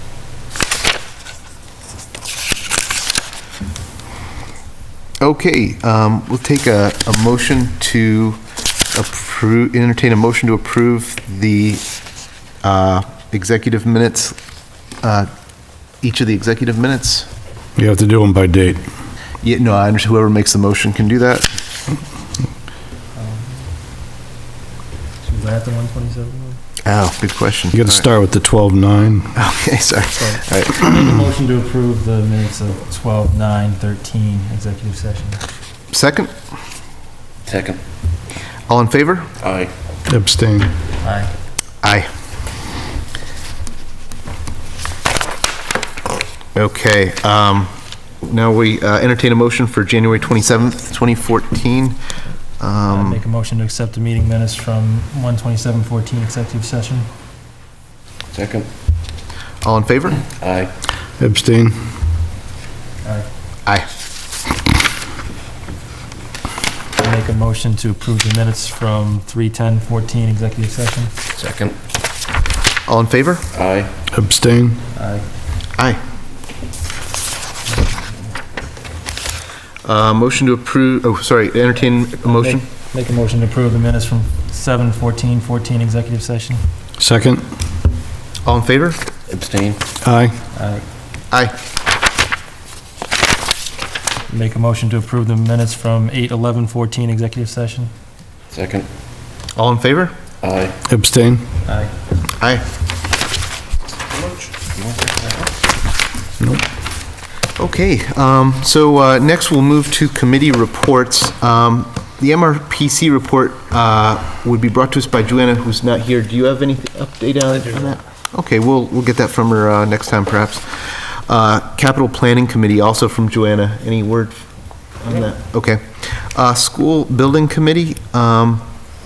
Okay, um, we'll take a, a motion to approve, entertain a motion to approve the, uh, executive minutes, uh, each of the executive minutes. You have to do them by date. Yeah, no, I understand. Whoever makes the motion can do that. Should we go at the 127 one? Oh, good question. You got to start with the 12-9. Okay, sorry. All right. Make a motion to approve the minutes of 12, 9, 13, executive session. Second, Second. all in favor? Aye. Abstain. Aye. Aye. Okay, um, now we uh, entertain a motion for January 27th, 2014. I'd Um, Make a motion to accept the meeting minutes from 127, 14, executive session. Second. all in favor? Aye. Abstain. Aye. Aye. I'd Make a motion to approve the minutes from 310, 14, executive session. Second. All in favor? Aye. Abstain. Aye. Aye. Uh, motion to approve, oh, sorry, entertain a motion? Make- Make a motion to approve the minutes from 7, 14, 14, executive session. Second. All in favor? Abstain. Aye. Aye. Aye. Make a motion to approve the minutes from 8, 11, 14, executive session. Second. All in favor? Aye. Abstain. Aye. Aye. Okay, um, so uh, next we'll move to committee reports. Um, The MRPC report uh, would be brought to us by Joanna, who's not here. Do you have any update on on that? Okay, we'll, we'll get that from her uh, next time perhaps. Uh, Capital Planning Committee, also from Joanna. Any word on that? Okay. Uh, School Building Committee, um,